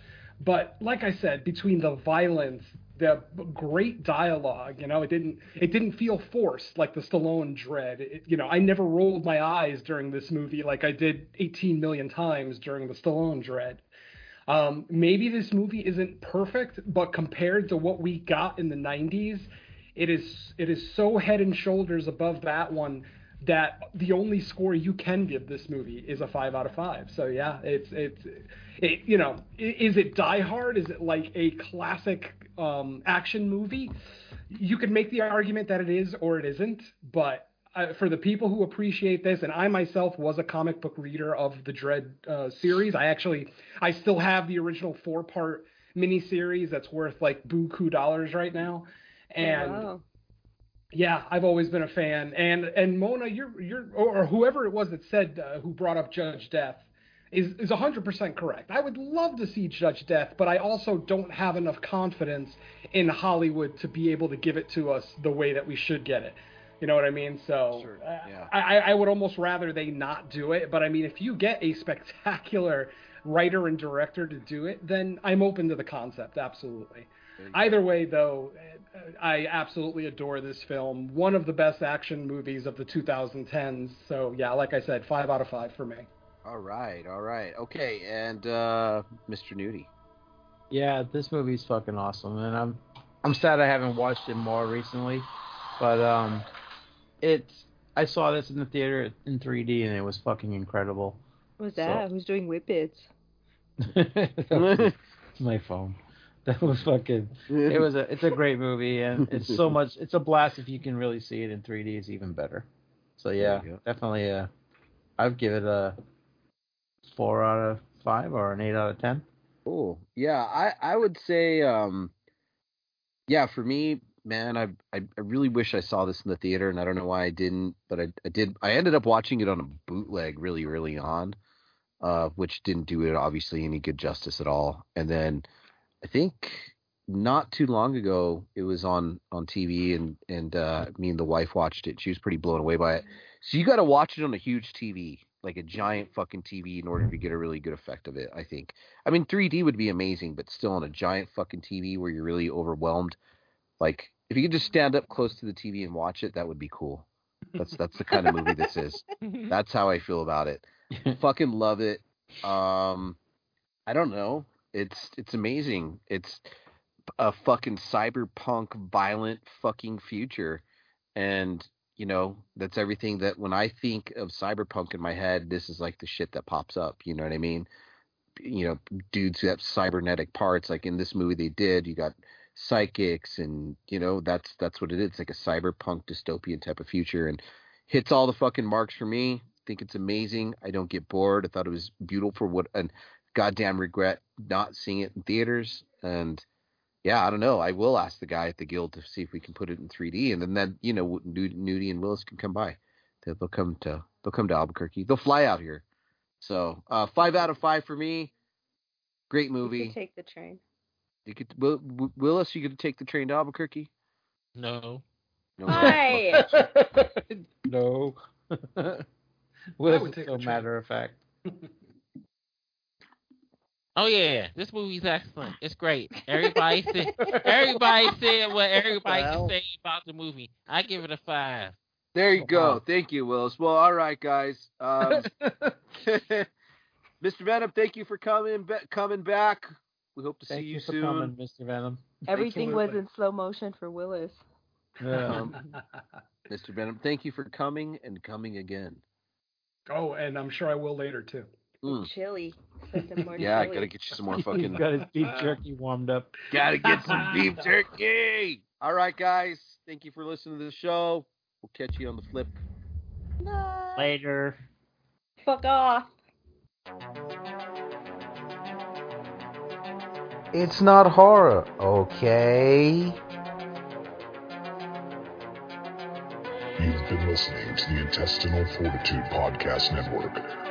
But like I said, between the violence, the b- great dialogue, you know, it didn't it didn't feel forced like the Stallone dread. It, you know, I never rolled my eyes during this movie like I did 18 million times during the Stallone dread. Um, maybe this movie isn't perfect, but compared to what we got in the '90s, it is it is so head and shoulders above that one that the only score you can give this movie is a five out of five. So yeah, it's it's it, you know i- is it Die Hard? Is it like a classic um, action movie? You could make the argument that it is or it isn't, but uh, for the people who appreciate this, and I myself was a comic book reader of the Dread uh, series. I actually, I still have the original four-part miniseries that's worth like buku dollars right now, and Wow. yeah, I've always been a fan. And and Mona, you're you're or, or whoever it was that said uh, who brought up Judge Death is is 100% correct. I would love to see Judge Death, but I also don't have enough confidence in Hollywood to be able to give it to us the way that we should get it. You know what I mean? So I- I, I would almost rather they not do it. But I mean, if you get a spectacular writer and director to do it, then I'm open to the concept. Absolutely. Either way, though, I absolutely adore this film. One of the best action movies of the 2010s. So yeah, like I said, five out of five for me. All right, all right, okay, and uh, Mr. Nudie. Yeah, this movie's fucking awesome, and I'm I'm sad I haven't watched it more recently, but um, it's I saw this in the theater in 3D and it was fucking incredible. Who's that? Who's doing whippets? It's my phone. That was fucking. It was a. It's a great movie and it's so much. It's a blast if you can really see it in 3D. It's even better. So yeah, There you go. definitely. Uh, I'd give it a four out of five or an eight out of ten. Cool. Yeah, I I would say um yeah, for me, man, I I, I really wish I saw this in the theater and I don't know why I didn't, but I, I did I ended up watching it on a bootleg really early on, uh which didn't do it obviously any good justice at all. And then I think not too long ago it was on on TV and and uh me and the wife watched it. She was pretty blown away by it. So you got to watch it on a huge TV, like a giant fucking TV in order to get a really good effect of it, I think. I mean, 3D would be amazing, but still on a giant fucking TV where you're really overwhelmed. Like, if you could just stand up close to the TV and watch it, that would be cool. That's that's the kind of movie this is. That's how I feel about it. fucking love it. Um I don't know. It's it's amazing. It's a fucking cyberpunk violent fucking future and you know that's everything that when i think of cyberpunk in my head this is like the shit that pops up you know what i mean you know dudes who have cybernetic parts like in this movie they did you got psychics and you know that's that's what it is it's like a cyberpunk dystopian type of future and hits all the fucking marks for me think it's amazing i don't get bored i thought it was beautiful what and goddamn regret not seeing it in theaters and yeah, I don't know. I will ask the guy at the guild to see if we can put it in 3D, and then then you know Nu- Nudie and Willis can come by. They'll they'll come to they'll come to Albuquerque. They'll fly out here. So uh, five out of five for me. Great You movie. could take the train. You could, Will, Will- Willis, you going to take the train to Albuquerque? No. No. Hi. no. would Willis take is so matter of fact. Oh yeah, this movie's excellent. It's great. Everybody said everybody said what everybody Well. can say about the movie. I give it a five. There you go. Thank you, Willis. Well, all right, guys. Um, Mr. Venom, thank you for coming ba- coming back. We hope to Thank see you, you, for soon. coming, Mr. Venom. Everything was in slow motion for Willis. Um, Mr. Venom, thank you for coming and coming again. Oh, and I'm sure I will later too. Mm. Chili. Send him more Yeah, I chili. gotta get you some more you fucking. got his beef jerky warmed up. gotta get some beef jerky. All right, guys. Thank you for listening to the show. We'll catch you on the flip. Later. Fuck off. It's not horror, okay? You've been listening to the Intestinal Fortitude Podcast Network.